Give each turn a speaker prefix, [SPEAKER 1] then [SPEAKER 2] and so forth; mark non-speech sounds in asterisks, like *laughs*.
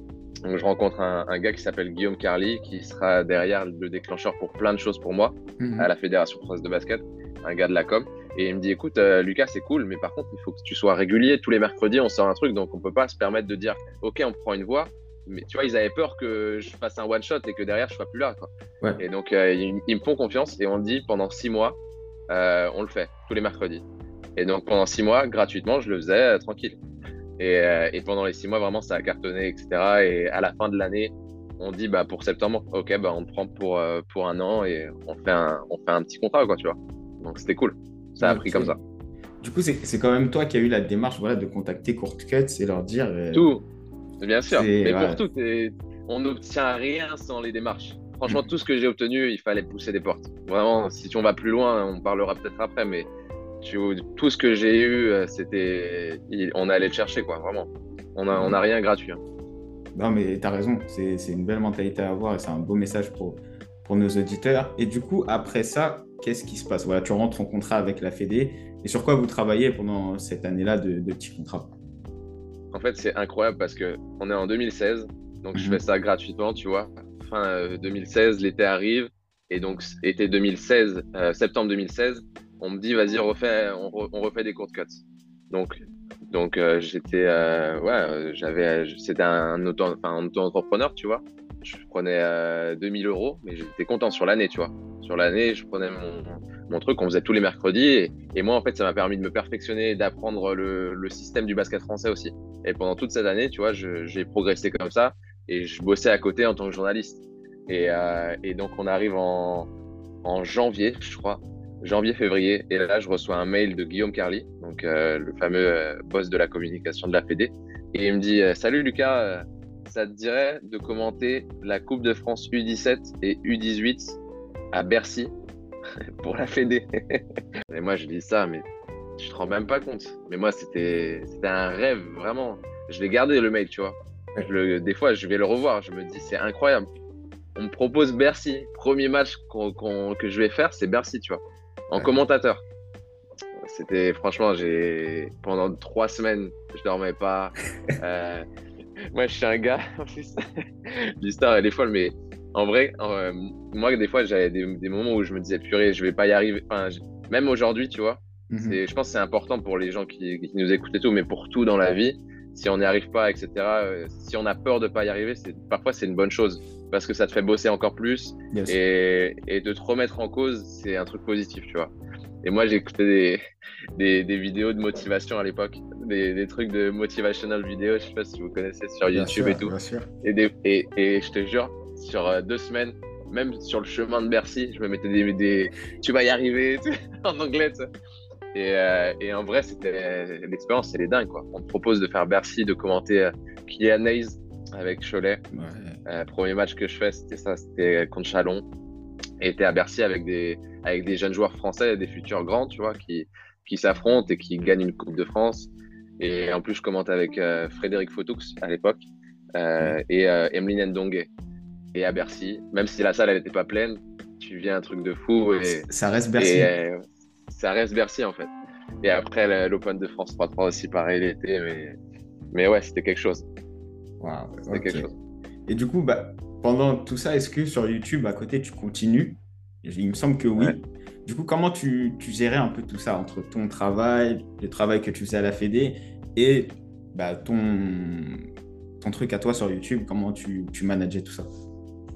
[SPEAKER 1] Donc, je rencontre un, un gars qui s'appelle Guillaume Carly, qui sera derrière le déclencheur pour plein de choses pour moi mhm. à la Fédération française de basket, un gars de la com. Et il me dit, écoute, euh, Lucas, c'est cool, mais par contre, il faut que tu sois régulier. Tous les mercredis, on sort un truc, donc on peut pas se permettre de dire, OK, on prend une voix. Mais tu vois, ils avaient peur que je fasse un one-shot et que derrière, je sois plus là. Quoi. Et donc, euh, ils, me font confiance et on dit pendant six mois, euh, on le fait, tous les mercredis. Et donc, pendant six mois, gratuitement, je le faisais tranquille. Et, et, pendant les six mois, vraiment, ça a cartonné, etc. Et à la fin de l'année, on dit, bah, pour septembre, OK, bah, on prend pour, pour un an et on fait un, on fait un petit contrat, quoi, tu vois. Donc, c'était cool. Ça a pris comme ça.
[SPEAKER 2] Du coup, c'est quand même toi qui as eu la démarche voilà, de contacter Court Cuts et leur dire.
[SPEAKER 1] Euh, tout, bien sûr. Mais pour tout, on n'obtient rien sans les démarches. Franchement, mm. tout ce que j'ai obtenu, il fallait pousser des portes. Vraiment, si on va plus loin, on parlera peut-être après, mais tu, tout ce que j'ai eu, euh, c'était. On allait le chercher, quoi, vraiment. On n'a on a rien gratuit. Hein.
[SPEAKER 2] Non, mais tu as raison. C'est une belle mentalité à avoir et c'est un beau message pour, pour nos auditeurs. Et du coup, après ça, qu'est-ce qui se passe? Voilà, tu rentres en contrat avec la Fédé. Et sur quoi vous travaillez pendant cette année-là de, petits contrats?
[SPEAKER 1] En fait, c'est incroyable parce que on est en 2016, donc je mhm. fais ça gratuitement, tu vois. Fin 2016, euh, l'été arrive, et donc été 2016, euh, septembre 2016, on me dit vas-y, on refait, des courtes cuts. Donc, donc euh, j'étais, ouais, j'avais, c'était un auto-entrepreneur, tu vois je prenais 2000 euros, mais j'étais content sur l'année, tu vois. Sur l'année, je prenais mon, truc, on faisait tous les mercredis. Et, moi, en fait, ça m'a permis de me perfectionner, d'apprendre le, système du basket français aussi. Et pendant toute cette année, tu vois, j'ai progressé comme ça. Et je bossais à côté en tant que journaliste. Et, euh, donc, on arrive en, janvier, je crois. Janvier-février. Et là, je reçois un mail de Guillaume Carly, donc euh, le fameux euh, boss de la communication de la Fédé. Et il me dit Salut Lucas, ça te dirait de commenter la Coupe de France U17 et U18 à Bercy *laughs* pour la Fédé? *laughs* Et moi, je dis ça, mais je te rends même pas compte. Mais moi, c'était un rêve, vraiment. Je l'ai gardé, le mail, tu vois. le, des fois, je vais le revoir. Je me dis, c'est incroyable. On me propose Bercy. Premier match que je vais faire, c'est Bercy, tu vois. En commentateur. C'était, franchement, j'ai pendant trois semaines, je dormais pas. *laughs* Euh, moi, je suis un gars, *laughs* en plus. L'histoire, elle est folle, mais en vrai, euh, moi, des fois, j'avais des, moments où je me disais, purée, je vais pas y arriver. Enfin, même aujourd'hui, tu vois, mhm. je pense que c'est important pour les gens qui, nous écoutent et tout, mais pour tout dans la vie, si on n'y arrive pas, etc., euh, si on a peur de pas y arriver, parfois c'est une bonne chose parce que ça te fait bosser encore plus et, et, de te remettre en cause, c'est un truc positif, tu vois. Et moi, écouté des, des, vidéos de motivation à l'époque, des, trucs de motivational vidéo, je sais pas si vous connaissez sur YouTube et tout. Et, et, et, je te jure, sur euh, deux semaines, même sur le chemin de Bercy, je me mettais des, des tu vas y arriver *laughs* en anglais. Et, euh, et, en vrai, c'était l'expérience, elle est dingue quoi. On te propose de faire Bercy, de commenter euh, Kylian Hayes avec Cholet. premier match que je fais, c'était ça, c'était contre Chalon. Et était à Bercy avec des avec des jeunes joueurs français, des futurs grands, tu vois, qui, qui s'affrontent et qui gagnent une Coupe de France. Et en plus, je commente avec euh, Frédéric Fotoux à l'époque euh, et euh, Emeline Ndongue. Et à Bercy, même si la salle n'était pas pleine, tu viens un truc de fou. Et,
[SPEAKER 2] ça reste Bercy.
[SPEAKER 1] Ça reste Bercy en fait. Et après, l'Open de France 3-3 aussi, pareil, l'été. Mais, mais ouais, c'était quelque chose.
[SPEAKER 2] c'était quelque chose. Et du coup, bah, pendant tout ça, est-ce que sur YouTube, à côté, tu continues? Il me semble que oui. Du coup, comment tu, tu, gérais un peu tout ça entre ton travail, le travail que tu faisais à la Fédé et bah, ton, ton truc à toi sur YouTube, comment tu, tu manageais tout ça?